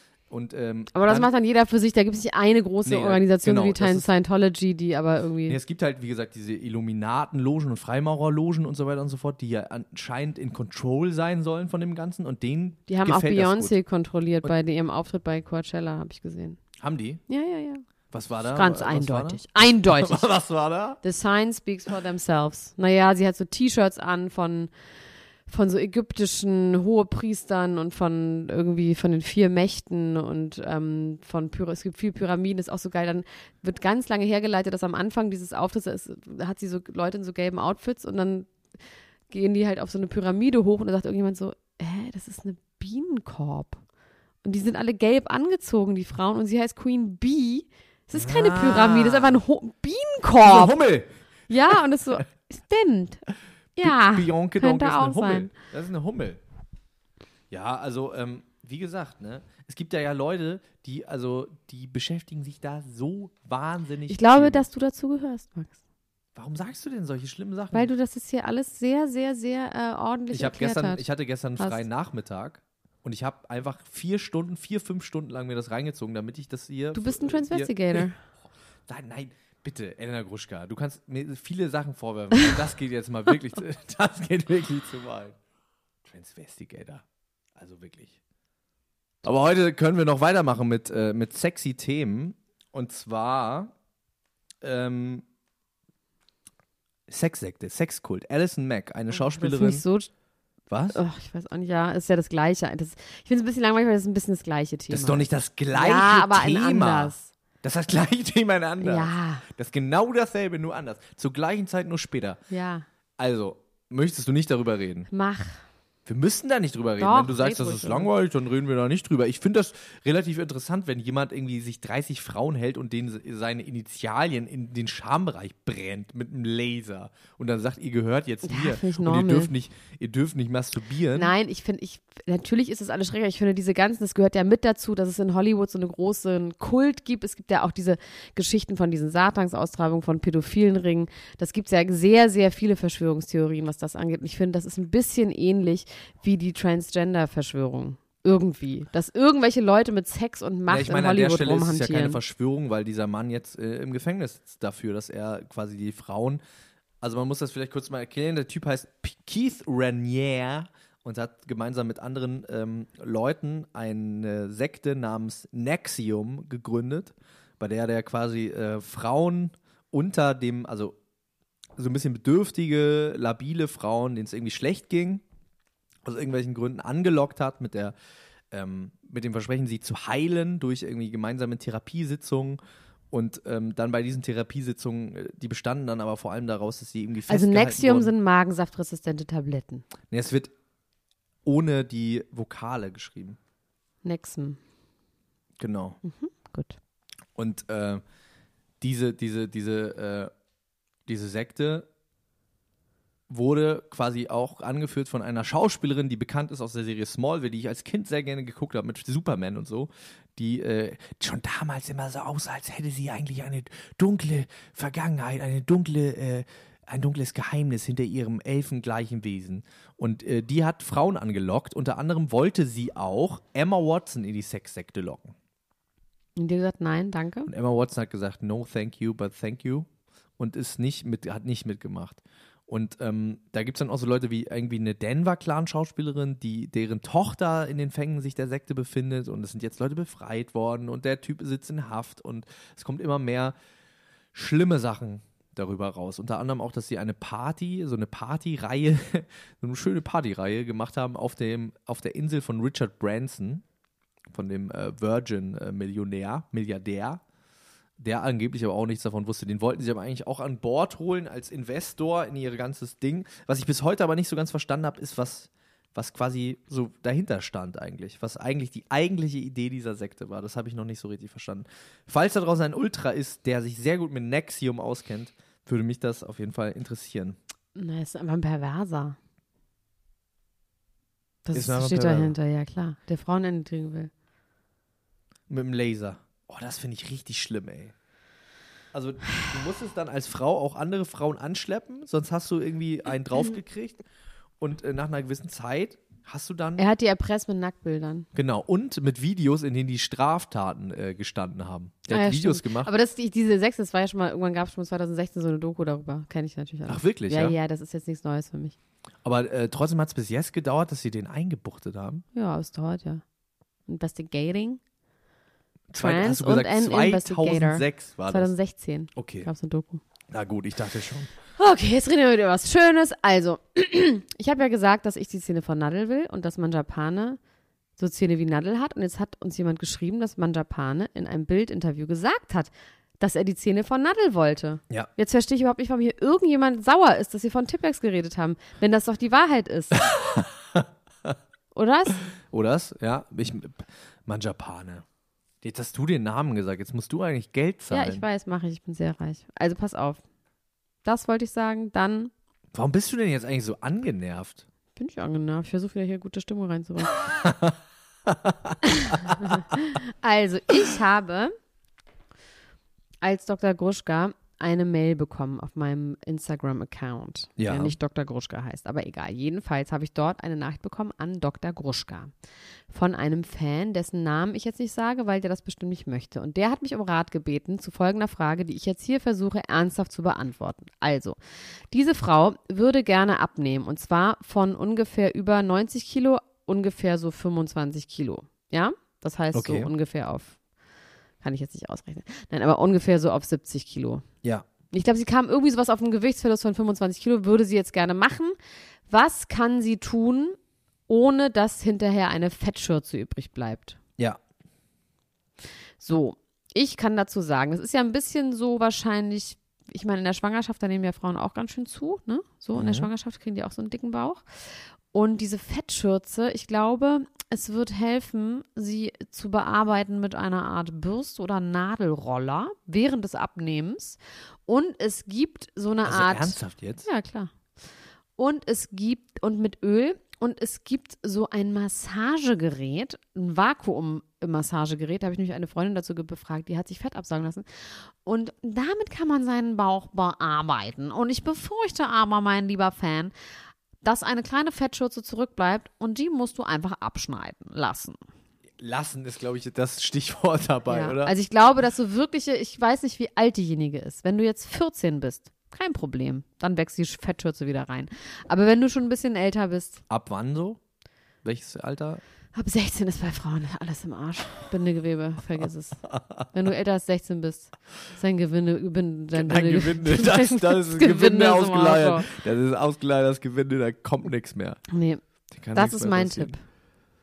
Und, ähm, Aber das dann- macht halt dann jeder für sich. Da gibt es nicht eine große Nee, da- Organisation genau, wie das die ist- Scientology, die aber irgendwie. Nee, es gibt halt, wie gesagt, diese Illuminatenlogen und Freimaurerlogen und so weiter und so fort, die ja anscheinend in Control sein sollen von dem Ganzen und denen die haben auch gefällt das gut. Beyoncé kontrolliert bei ihrem Auftritt bei Coachella, habe ich gesehen. Haben die? Ja, ja, ja. Was war da? Ganz was eindeutig. War Eindeutig. da? Was war da? The sign speaks for themselves. Naja, sie hat so T-Shirts an von, von so ägyptischen Hohepriestern und von irgendwie von den vier Mächten und ähm, von Pyra es gibt viel Pyramiden, ist auch so geil. Dann wird ganz lange hergeleitet, dass am Anfang dieses Auftritts ist, hat sie so Leute in so gelben Outfits und dann gehen die halt auf so eine Pyramide hoch und da sagt irgendjemand so, hä, das ist eine Bienenkorb. Und die sind alle gelb angezogen, die Frauen, und sie heißt Queen Bee. Es ist keine Ah. Pyramide, es ist einfach ein Ho Eine Bienenkorb. Ah, Hummel! Ja, und es so, stimmt. Ja, Bianca Donk könnte ist eine auch Hummel. sein. Das ist eine Hummel. Ja, also, ähm, wie gesagt, ne, es gibt ja, ja Leute, die, also, die beschäftigen sich da so wahnsinnig. Ich glaube, viel. dass du dazu gehörst, Max. Warum sagst du denn solche schlimmen Sachen? Weil du das jetzt hier alles sehr, sehr, sehr äh, ordentlich ich, hab erklärt gestern, hast. ich hatte gestern einen Hast. freien Nachmittag und ich habe einfach vier Stunden, vier, fünf Stunden lang mir das reingezogen, damit ich das hier. äh, Du bist ein hier- Transvestigator. Nein, nein, bitte, Elena Gruschka, du kannst mir viele Sachen vorwerfen. aber Das geht jetzt mal wirklich, zu- das geht wirklich zu weit. Transvestigator. Also wirklich. Aber heute können wir noch weitermachen mit, äh, mit sexy Themen. Und zwar ähm, Sexsekte, Sexkult. Alison Mack, eine Das Schauspielerin. ist nicht so, Was? oh, ich weiß auch nicht, ja, ist ja das Gleiche. Das, ich finde es ein bisschen langweilig, weil das ist ein bisschen das gleiche Thema. Das ist doch nicht das gleiche Ja, aber ein Thema. anders. Das ist das gleiche Thema ein anders. Ja, Das ist genau dasselbe, nur anders. Zur gleichen Zeit, nur später. ja, Also, möchtest du nicht darüber reden? mach. Wir müssen da nicht drüber reden. Doch, wenn du red sagst, das ruhig ist drüber. langweilig, dann reden wir da nicht drüber. Ich finde das relativ interessant, wenn jemand irgendwie sich 30 Frauen hält und denen se- seine Initialien in den Schambereich brennt mit einem Laser und dann sagt, ihr gehört jetzt mir finde ich und ihr normal. dürft nicht, ihr dürft nicht masturbieren. Nein, ich finde, ich, natürlich ist das alles schrecklich. Ich finde, diese ganzen, das gehört ja mit dazu, dass es in Hollywood so einen großen Kult gibt. Es gibt ja auch diese Geschichten von diesen Satansaustreibungen, von pädophilen Ringen. Das gibt ja sehr, sehr viele Verschwörungstheorien, was das angeht. Und ich finde, das ist ein bisschen ähnlich wie die Transgender-Verschwörung. Irgendwie. Dass irgendwelche Leute mit Sex und Macht ja, ich meine, in an der Hollywood Stelle ist es ja keine rumhantieren. Verschwörung, weil dieser Mann jetzt äh, im Gefängnis sitzt dafür, dass er quasi die Frauen. Also man muss das vielleicht kurz mal erklären. Der Typ heißt P Keith Ranier und hat gemeinsam mit anderen ähm, Leuten eine Sekte namens Nexium gegründet, bei der der quasi äh, Frauen unter dem, also so ein bisschen bedürftige, labile Frauen, denen es irgendwie schlecht ging, aus irgendwelchen Gründen angelockt hat mit der ähm, mit dem Versprechen, sie zu heilen durch irgendwie gemeinsame Therapiesitzungen. Und ähm, dann bei diesen Therapiesitzungen, äh, die bestanden dann aber vor allem daraus, dass sie irgendwie also festgehalten Nexium wurden. sind magensaftresistente Tabletten. Nee, es wird ohne die Vokale geschrieben. Nexen. Genau. Gut. Und äh, diese, diese, diese, äh, diese Sekte wurde quasi auch angeführt von einer Schauspielerin, die bekannt ist aus der Serie Smallville, die ich als Kind sehr gerne geguckt habe mit Superman und so, die äh, schon damals immer so aussah, als hätte sie eigentlich eine dunkle Vergangenheit, eine dunkle, äh, ein dunkles Geheimnis hinter ihrem elfengleichen Wesen. Und äh, die hat Frauen angelockt. Unter anderem wollte sie auch Emma Watson in die Sexsekte locken. Und die hat gesagt, nein, danke. Und Emma Watson hat gesagt, no thank you, but thank you. Und ist nicht mit, hat nicht mitgemacht. Und ähm, da gibt es dann auch so Leute wie irgendwie eine Denver-Clan-Schauspielerin, die, deren Tochter in den Fängen sich der Sekte befindet. Und es sind jetzt Leute befreit worden und der Typ sitzt in Haft und es kommt immer mehr schlimme Sachen darüber raus. Unter anderem auch, dass sie eine Party, so eine Partyreihe, so eine schöne Partyreihe gemacht haben auf, dem, auf der Insel von Richard Branson, von dem äh, Virgin-Millionär, Milliardär, der angeblich aber auch nichts davon wusste. Den wollten sie aber eigentlich auch an Bord holen als Investor in ihr ganzes Ding. Was ich bis heute aber nicht so ganz verstanden habe, ist, was, was quasi so dahinter stand eigentlich. Was eigentlich die eigentliche Idee dieser Sekte war. Das habe ich noch nicht so richtig verstanden. Falls da draußen ein Ultra ist, der sich sehr gut mit Nexium auskennt, würde mich das auf jeden Fall interessieren. Na, ist einfach ein Perverser. Das Ist ist einfach ein steht Perverser. dahinter, ja klar. Der Frauen erniedrigen will. Mit dem Laser. Oh, das finde ich richtig schlimm, ey. Also, du musst es dann als Frau auch andere Frauen anschleppen, sonst hast du irgendwie einen draufgekriegt. Und äh, nach einer gewissen Zeit hast du dann. Er hat die erpresst mit Nacktbildern. Genau, und mit Videos, in denen die Straftaten äh, gestanden haben. Der Ah, hat ja, Videos stimmt. gemacht. Aber das, die, diese Sechs, das war ja schon mal, irgendwann gab es schon mal 2016 so eine Doku darüber. Kenne ich natürlich auch. Ach, wirklich, Ja, ja? ja, das ist jetzt nichts Neues für mich. Aber äh, trotzdem hat es bis jetzt gedauert, dass sie den eingebuchtet haben. Ja, es dauert ja. Investigating. Zwei- Trans hast du gesagt, und ein 2006 war das. 2016 Okay, gab es eine Doku. na gut, ich dachte schon. Okay, jetzt reden wir über was Schönes. Also, ich habe ja gesagt, dass ich die Szene von Nadel will und dass man Japaner so Szene wie Nadel hat. Und jetzt hat uns jemand geschrieben, dass man Japane in einem Bildinterview gesagt hat, dass er die Szene von Nadel wollte. Ja. Jetzt verstehe ich überhaupt nicht, warum hier irgendjemand sauer ist, dass wir von Tippex geredet haben, wenn das doch die Wahrheit ist. Oder? Oder das? Ja, ich, Mann, Japaner. Jetzt hast du den Namen gesagt, jetzt musst du eigentlich Geld zahlen. Ja, ich weiß, mache ich. Ich bin sehr reich. Also pass auf. Das wollte ich sagen. Dann Warum bist du denn jetzt eigentlich so angenervt? bin ich angenervt. Ich versuche wieder hier gute Stimmung reinzubringen. also, ich habe als Dr. Gruschka eine Mail bekommen auf meinem Instagram-Account, Ja. der nicht Dr. Gruschka heißt, aber egal. Jedenfalls habe ich dort eine Nachricht bekommen an Dr. Gruschka von einem Fan, dessen Namen ich jetzt nicht sage, weil der das bestimmt nicht möchte. Und der hat mich um Rat gebeten zu folgender Frage, die ich jetzt hier versuche ernsthaft zu beantworten. Also, diese Frau würde gerne abnehmen und zwar von ungefähr über 90 Kilo ungefähr so 25 Kilo. Ja, das heißt Okay. so ungefähr auf, kann ich jetzt nicht ausrechnen. Nein, aber ungefähr so auf 70 Kilo. Ja. Ich glaube, sie kam irgendwie sowas auf einen Gewichtsverlust von 25 Kilo, würde sie jetzt gerne machen. Was kann sie tun, ohne dass hinterher eine Fettschürze übrig bleibt? Ja. So, ich kann dazu sagen, das ist ja ein bisschen so wahrscheinlich, ich meine, in der Schwangerschaft, da nehmen ja Frauen auch ganz schön zu, ne? So, in der Mhm. Schwangerschaft kriegen die auch so einen dicken Bauch. Und diese Fettschürze, ich glaube, es wird helfen, sie zu bearbeiten mit einer Art Bürste oder Nadelroller während des Abnehmens. Und es gibt so eine Also Art. ernsthaft jetzt? Ja, klar. Und es gibt, und mit Öl, und es gibt so ein Massagegerät, ein Vakuum-Massagegerät. Da habe ich nämlich eine Freundin dazu ge- befragt, die hat sich Fett absagen lassen. Und damit kann man seinen Bauch bearbeiten. Und ich befürchte aber, mein lieber Fan, dass eine kleine Fettschürze zurückbleibt und die musst du einfach abschneiden lassen. Lassen ist, glaube ich, das Stichwort dabei, Ja. oder? Also ich glaube, dass du wirkliche, ich weiß nicht, wie alt diejenige ist. Wenn du jetzt 14 bist, kein Problem. Dann wächst die Fettschürze wieder rein. Aber wenn du schon ein bisschen älter bist, Ab wann so? Welches Alter? ab 16 ist bei Frauen alles im Arsch. Bindegewebe, vergiss es. Wenn du älter als 16 bist, ist dein Gewinne, Bin- dein Nein, Binde- Gewinde. Das, das ist Gewinde Gewinde Also ist im ausgeleiert. Arsch. Das ist ausgeleiert, das Gewinde, da kommt nichts mehr. Nee, Da kann das nichts ist mehr mein passieren. Tipp.